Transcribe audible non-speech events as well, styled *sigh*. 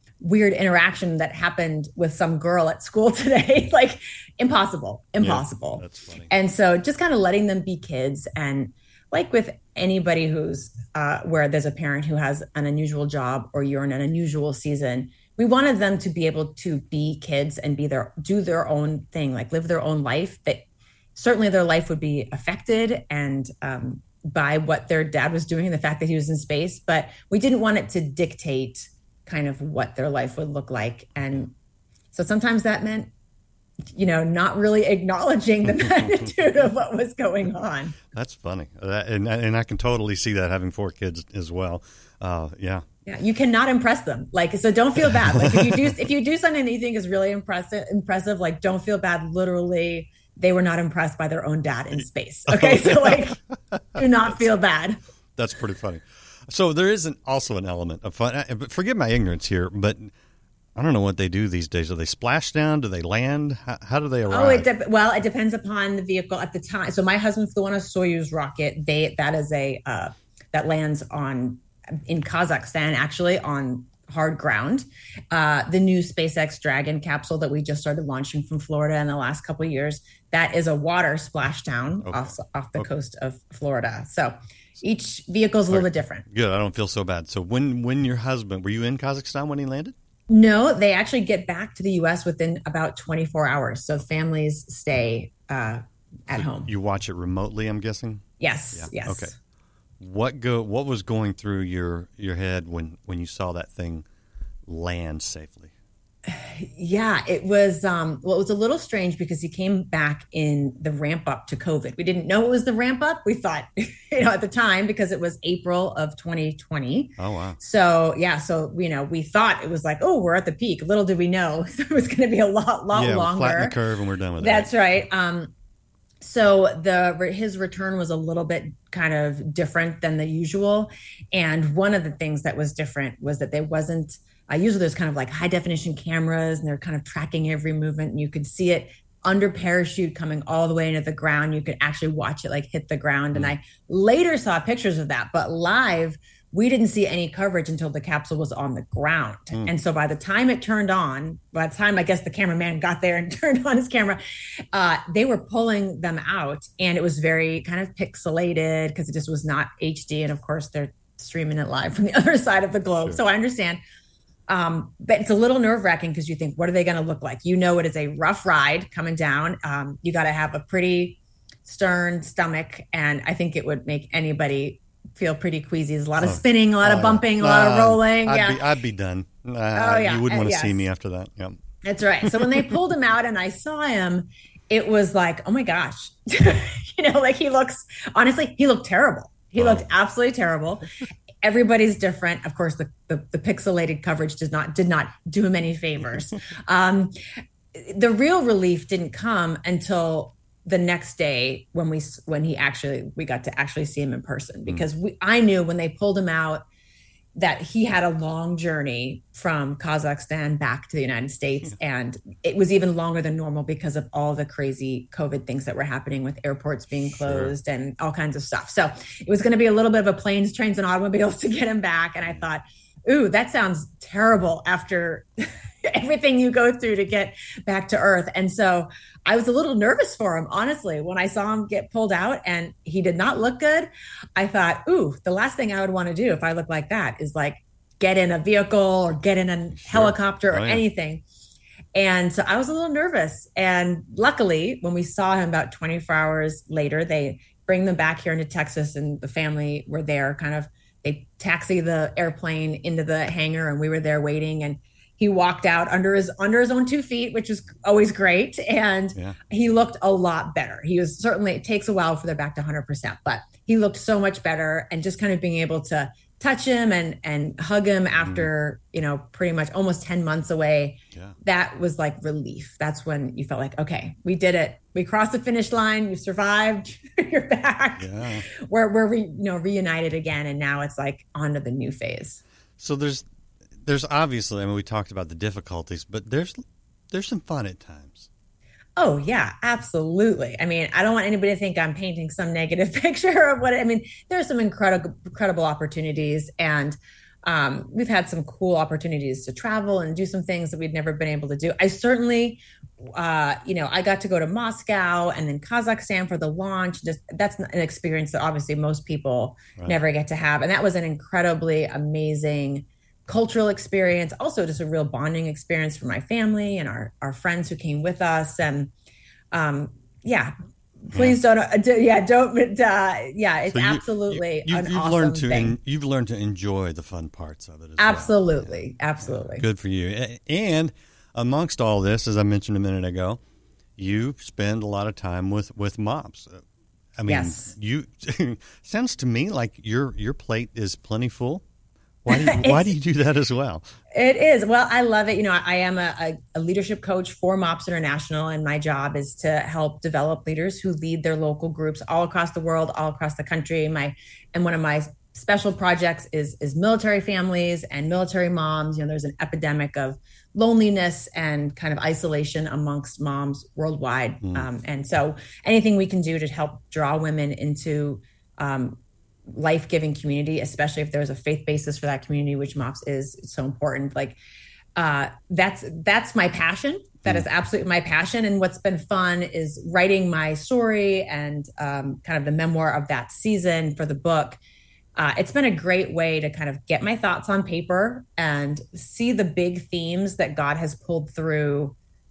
weird interaction that happened with some girl at school *laughs* today *laughs* like impossible impossible yeah, that's funny. and so just kind of letting them be kids and like with anybody who's uh, where there's a parent who has an unusual job or you're in an unusual season we wanted them to be able to be kids and be their do their own thing like live their own life that certainly their life would be affected and um, by what their dad was doing and the fact that he was in space but we didn't want it to dictate kind of what their life would look like. And so sometimes that meant you know not really acknowledging the *laughs* magnitude of what was going on. That's funny. And, and i can totally see that having four kids as well. Uh, yeah yeah, you cannot impress them. Like, so don't feel bad. Like, if you do if you do something that you think is really impressive, impressive, like don't feel bad. Literally, they were not impressed by their own dad in space. *laughs* Okay, so like, do not feel bad. That's pretty funny. So there is an, also an element of fun. Uh, forgive my ignorance here, but I don't know what they do these days. Do they splash down? Do they land? How, how do they arrive? Oh, it de- well, it depends upon the vehicle at the time. So my husband flew on a Soyuz rocket. They that is a uh, that lands on in Kazakhstan, actually on hard ground. Uh, the new SpaceX Dragon capsule that we just started launching from Florida in the last couple of years, that is a water splashdown okay. off off the okay. coast of Florida. So each vehicle is a little bit different. Good. I don't feel so bad. So when when your husband were you in Kazakhstan when he landed? No, they actually get back to the U.S. within about 24 hours. So families stay uh, at home. You watch it remotely, I'm guessing. Yes. Yeah. Yes. Okay. What go? What was going through your your head when when you saw that thing land safely? yeah, it was um well it was a little strange because he came back in the ramp up to COVID. We didn't know it was the ramp up. We thought, *laughs* you know, at the time because it was April of 2020. Oh wow. So yeah, so you know, we thought it was like, oh, we're at the peak. Little did we know *laughs* it was gonna be a lot, lot yeah, longer. Flatten the curve and we're done with That's right. Um so the his return was a little bit kind of different than the usual. And one of the things that was different was that there wasn't uh, usually there's kind of like high definition cameras and they're kind of tracking every movement and you could see it under parachute coming all the way into the ground. You could actually watch it like hit the ground. Mm. and i later saw pictures of that but live we didn't see any coverage until the capsule was on the ground. Mm. And so by the time it turned on, by the time I guess the cameraman got there and *laughs* turned on his camera, uh, they were pulling them out and it was very kind of pixelated because it just was not HD. And of course, they're streaming it live from the *laughs* other side of the globe. Sure. So I understand um, but it's a little nerve wracking because you think, what are they going to look like? You know, it is a rough ride coming down. Um, you got to have a pretty stern stomach. And I think it would make anybody feel pretty queasy. There's a lot of oh, spinning, a lot of bumping, a lot of rolling. I'd yeah. Be, I'd be done. Uh, oh, yeah. You wouldn't want to yes. see me after that. Yeah. That's right. So when they *laughs* pulled him out and I saw him, it was like, oh my gosh. *laughs* you know, like he looks, honestly, he looked terrible. He oh. looked absolutely terrible everybody's different. Of course, the, the, the pixelated coverage does not did not do him any favors. *laughs* um, the real relief didn't come until the next day when we when he actually we got to actually see him in person hmm. because we I knew when they pulled him out that he had a long journey from Kazakhstan back to the United States. And it was even longer than normal because of all the crazy COVID things that were happening with airports being closed sure. and all kinds of stuff. So it was going to be a little bit of a planes, trains, and automobiles *laughs* to get him back. And I hmm. thought, ooh, that sounds terrible after *laughs* everything you go through to get back to earth. And so I was a little nervous for him, honestly, when I saw him get pulled out and he did not look good. I thought, ooh, the last thing I would want to do if I look like that is like get in a vehicle or get in a sure. helicopter or oh, yeah. anything. And so I was a little nervous. And luckily, when we saw him about 24 hours later, they bring them back here into Texas and the family were there kind of they taxi the airplane into the hangar and we were there waiting. And he walked out under his under his own two feet which is always great. And yeah. he looked a lot better. He was certainly it takes a while for they're back to 100% but he looked so much better. And just kind of being able to touch him and and hug him after mm. you know pretty much almost 10 months away yeah. that was like relief that's when you felt like okay we did it we crossed the finish line you survived *laughs* you're back yeah. we're, we're re, you know reunited again and now it's like on to the new phase so there's there's obviously, I mean, we talked about the difficulties, but there's there's some fun at times. Oh yeah, absolutely. I mean, I don't want anybody to think I'm painting some negative *laughs* picture of what I mean. There are some incredible, incredible opportunities, and um, we've had some cool opportunities to travel and do some things that we'd never been able to do. I certainly, uh, you know, I got to go to Moscow and then Kazakhstan for the launch. Just that's an experience that obviously most people right. never get to have, and that was an incredibly amazing cultural experience, also just a real bonding experience for my family and our our friends who came with us. And um, yeah, please yeah. don't, uh, do, yeah, don't, uh, yeah, it's so you, absolutely you, have awesome learned to in, you've learned to enjoy the fun parts of it. absolutely, well. absolutely, yeah. good for you. And amongst all this, as I mentioned a minute ago, you spend a lot of time with with mops. I mean, yes. you *laughs* sounds to me like your your plate is plenty full Why do you, *laughs* why do you do that as well? It is. Well, I love it. You know, I, I am a, a, a, leadership coach for MOPS International, and my job is to help develop leaders who lead their local groups all across the world, all across the country. My and one of my special projects is is military families and military moms. You know, there's an epidemic of loneliness and kind of isolation amongst moms worldwide, mm. um, and so anything we can do to help draw women into um, life-giving community especially if there's a faith basis for that community which MOPS is so important. Like uh, that's that's my passion. That mm. is absolutely my passion. And what's been fun is writing my story and um, kind of the memoir of that season for the book. Uh, it's been a great way to kind of get my thoughts on paper and see the big themes that god has pulled through